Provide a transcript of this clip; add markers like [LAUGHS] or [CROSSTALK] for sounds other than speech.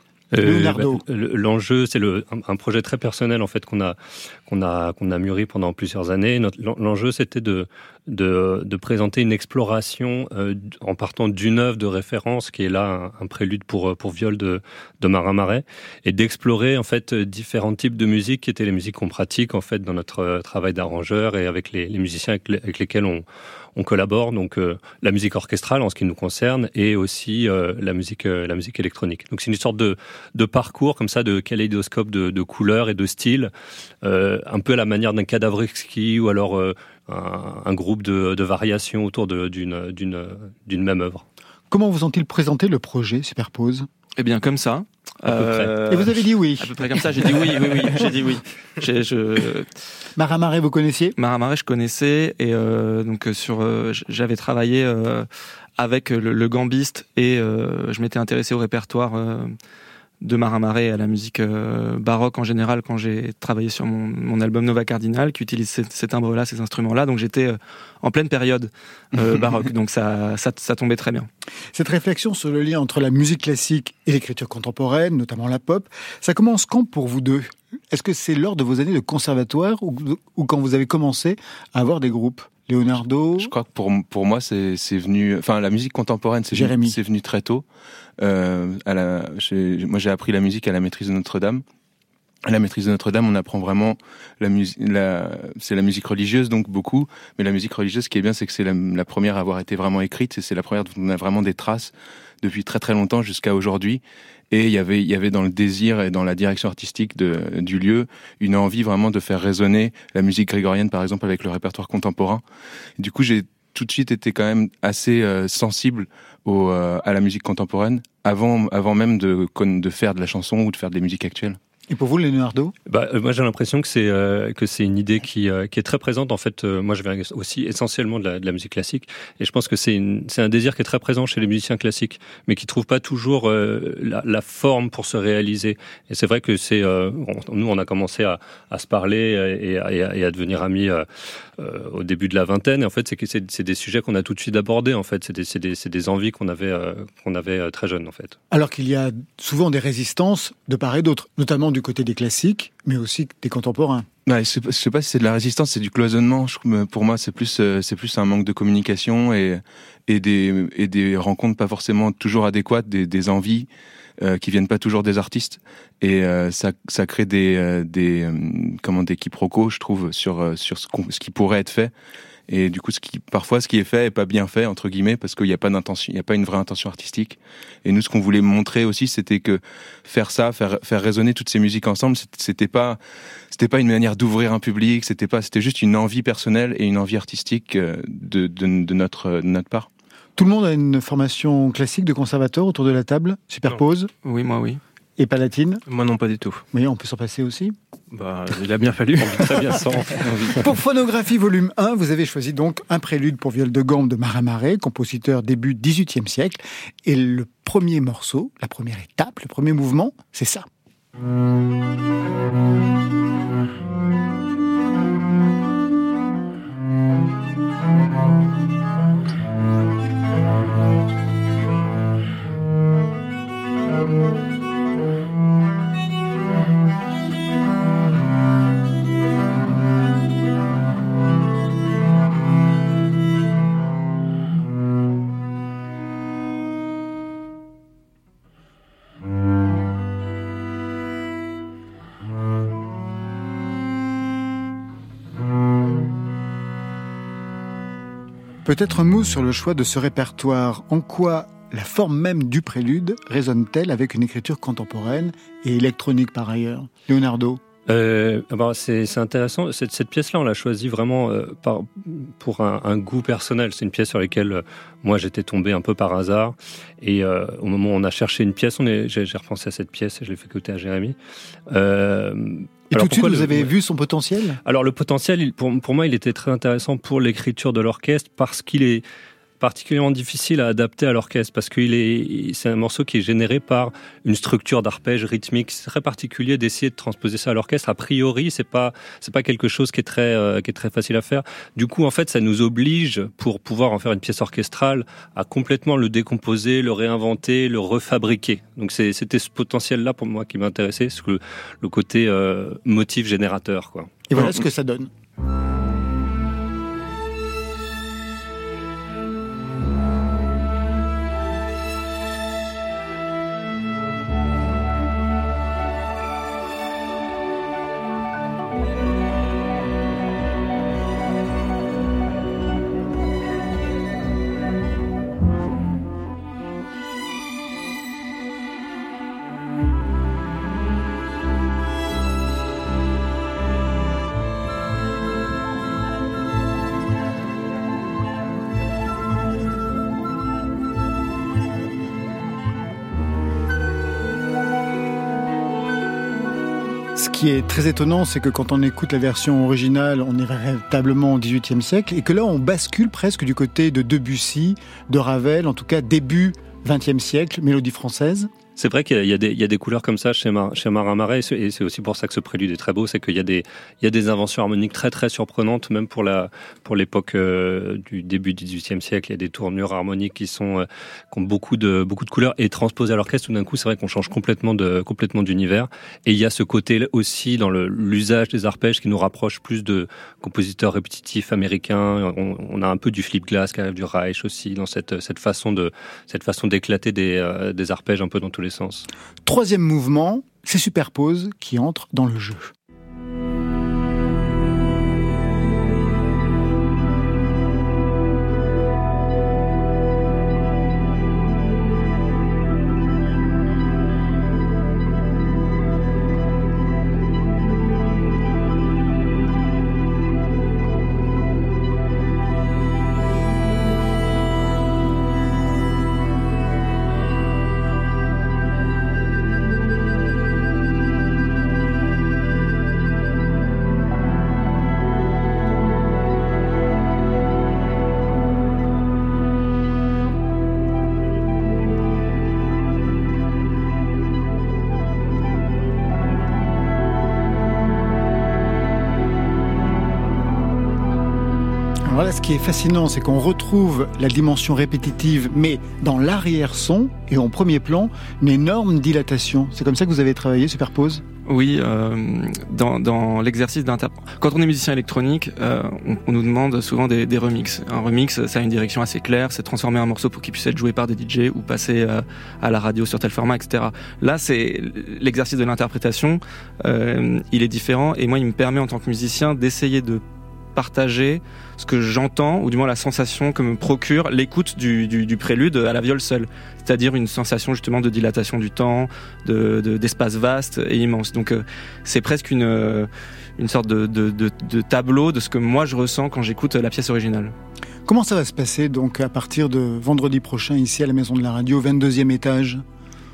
Le- L'enjeu, c'est le, un, projet très personnel en fait qu'on a qu'on a qu'on a mûri pendant plusieurs années. L'enjeu, c'était de, de de présenter une exploration euh, en partant d'une œuvre de référence qui est là un, prélude pour pour viol de de Marin Marais et d'explorer en fait euh, différents types de musique qui étaient les musiques qu'on pratique en fait dans notre euh, travail d'arrangeur et avec les, les musiciens avec lesquels on on collabore donc euh, la musique orchestrale en ce qui nous concerne et aussi euh, la musique euh, la musique électronique. Donc c'est une sorte de de parcours comme ça, de kaléidoscope de, couleurs et de styles, un peu à la manière d'un cadavre exquis ou alors un, groupe de, variations autour d'une d'une même œuvre. Comment vous ont-ils présenté le projet Superpose? Eh bien, comme ça. À peu près. Et vous avez dit oui. À peu près comme ça, j'ai dit oui, oui, oui, j'ai dit oui. J'ai- Je... Maramare, vous connaissiez? Maramare, je connaissais et euh, donc euh, sur, euh, j'avais travaillé euh, avec le, le gambiste et euh, je m'étais intéressé au répertoire euh, de Maramare et à la musique euh, baroque en général quand j'ai travaillé sur mon, mon album Nova Cardinal qui utilise ces, ces timbres-là, ces instruments-là. Donc j'étais euh, en pleine période euh, [LAUGHS] baroque, donc ça, ça, ça tombait très bien. Cette réflexion sur le lien entre la musique classique et l'écriture contemporaine, notamment la pop, ça commence quand pour vous deux? Est-ce que c'est lors de vos années de conservatoire ou, ou quand vous avez commencé à avoir des groupes? Leonardo Je crois que pour, pour moi, c'est c'est venu. Enfin, la musique contemporaine, c'est venu, c'est venu très tôt. Euh, à la, moi, j'ai appris la musique à la maîtrise de Notre-Dame. À la maîtrise de Notre-Dame, on apprend vraiment la musique. La, c'est la musique religieuse, donc beaucoup. Mais la musique religieuse, ce qui est bien, c'est que c'est la, la première à avoir été vraiment écrite. Et c'est la première dont on a vraiment des traces depuis très très longtemps jusqu'à aujourd'hui. Et il y avait, il y avait dans le désir et dans la direction artistique de, du lieu une envie vraiment de faire résonner la musique grégorienne, par exemple, avec le répertoire contemporain. Du coup, j'ai tout de suite été quand même assez euh, sensible au, euh, à la musique contemporaine avant, avant même de, de faire de la chanson ou de faire des musiques actuelles. Et pour vous, Leonardo Bah, euh, moi, j'ai l'impression que c'est euh, que c'est une idée qui euh, qui est très présente. En fait, moi, je viens aussi essentiellement de la, de la musique classique, et je pense que c'est un désir qui est très présent chez les musiciens classiques, mais qui trouvent pas toujours la, la forme pour se réaliser. Et c'est vrai que c'est nous, on a commencé à, à se parler et à, et à- et à devenir amis au début de la vingtaine. Et en fait, c'est des sujets qu'on a tout de suite abordés. En fait, c'est des c'est des, envies qu'on avait qu'on avait très jeunes. En fait. Alors qu'il y a souvent des résistances de part et d'autre, notamment du côté des classiques, mais aussi des contemporains. Ouais, je, je sais pas si c'est de la résistance, c'est du cloisonnement. Pour moi, c'est plus, euh, c'est plus un manque de communication et, des, rencontres pas forcément toujours adéquates, des, envies euh, qui viennent pas toujours des artistes. Et euh, ça, crée des, euh, comment, des quiproquos, je trouve, sur, ce qui pourrait être fait. Et du coup, ce qui, parfois, ce qui est fait est pas bien fait, entre guillemets, parce qu'il n'y a pas d'intention, il n'y a pas une vraie intention artistique. Et nous, ce qu'on voulait montrer aussi, c'était que faire ça, faire, faire résonner toutes ces musiques ensemble, c'était pas, c'était pas une manière d'ouvrir un public, c'était pas, c'était juste une envie personnelle et une envie artistique euh, de, de, de notre, de notre part. Tout le monde a une formation classique de conservateur autour de la table, superpose Oui, moi oui. Et palatine. Moi non, pas du tout. Oui, on peut s'en passer aussi. Bah, il a bien fallu. Très bien sans. [LAUGHS] Pour Phonographie volume 1, vous avez choisi donc un prélude pour viol de gambe de Marin Marais, compositeur début 18e siècle. Et le premier morceau, la première étape, le premier mouvement, c'est ça. Peut-être un mot sur le choix de ce répertoire. En quoi la forme même du prélude résonne-t-elle avec une écriture contemporaine et électronique par ailleurs? Leonardo euh, bah, c'est intéressant. Cette, cette pièce-là, on l'a choisie vraiment euh, par, pour un, goût personnel. C'est une pièce sur laquelle euh, moi j'étais tombé un peu par hasard. Et euh, au moment où on a cherché une pièce, j'ai repensé à cette pièce et je l'ai fait écouter à Jérémy. Et alors tout de suite, vous avez vu son potentiel? Alors le potentiel, pour, pour moi, il était très intéressant pour l'écriture de l'orchestre parce qu'il est particulièrement difficile à adapter à l'orchestre parce qu'il est c'est un morceau qui est généré par une structure d'arpège rythmique c'est très particulier d'essayer de transposer ça à l'orchestre. A priori c'est pas c'est pas quelque chose qui est très euh, qui est très facile à faire. Du coup en fait ça nous oblige pour pouvoir en faire une pièce orchestrale à complètement le décomposer le réinventer le refabriquer. Donc c'est- c'était ce potentiel là pour moi qui m'intéressait c'est le, le côté euh, motif générateur quoi. Et voilà ce que ça donne. Très étonnant, c'est que quand on écoute la version originale, on est véritablement au XVIIIe siècle, et que là, on bascule presque du côté de Debussy, de Ravel, en tout cas début XXe siècle, mélodie française. C'est vrai qu'il y, y a des- couleurs comme ça chez, Mar chez Marin et c'est- aussi pour ça que ce prélude est très beau, c'est qu'il y, a des- y a des inventions harmoniques très très surprenantes, même pour la pour l'époque euh, du début du XVIIIe siècle. Il y a des tournures harmoniques qui sont euh, qui ont beaucoup de beaucoup de couleurs et transposées à l'orchestre. Tout d'un coup, c'est vrai qu'on change complètement de complètement d'univers. Et il y a ce côté aussi dans l'usage des arpèges qui nous rapproche plus de compositeurs répétitifs américains. On, on a un peu du flip glass, qui arrive du Reich aussi dans cette cette façon de cette façon d'éclater des, euh, des arpèges un peu dans tous les Troisième mouvement, c'est Superpose qui entre dans le jeu. Qui est fascinant, c'est qu'on retrouve la dimension répétitive, mais dans l'arrière-son et en premier plan, une énorme dilatation. C'est comme ça que vous avez travaillé Superpose? Oui, euh, dans, dans l'exercice d'interprétation. Quand on est musicien électronique, euh, on, nous demande souvent des, des remixes. Un remix, ça a une direction assez claire, c'est transformer un morceau pour qu'il puisse être joué par des DJ ou passer euh, à la radio sur tel format, etc. Là, c'est l'exercice de l'interprétation. il est différent et moi, il me permet en tant que musicien d'essayer de partager ce que j'entends, ou du moins la sensation que me procure l'écoute du, du, prélude à la viole seule. C'est-à-dire une sensation justement de dilatation du temps, de, de- d'espace vaste et immense. Donc euh, c'est presque une, euh, une sorte de, de, de, de tableau de ce que moi je ressens quand j'écoute la pièce originale. Comment ça va se passer donc à partir de vendredi prochain ici à la Maison de la Radio, 22e étage?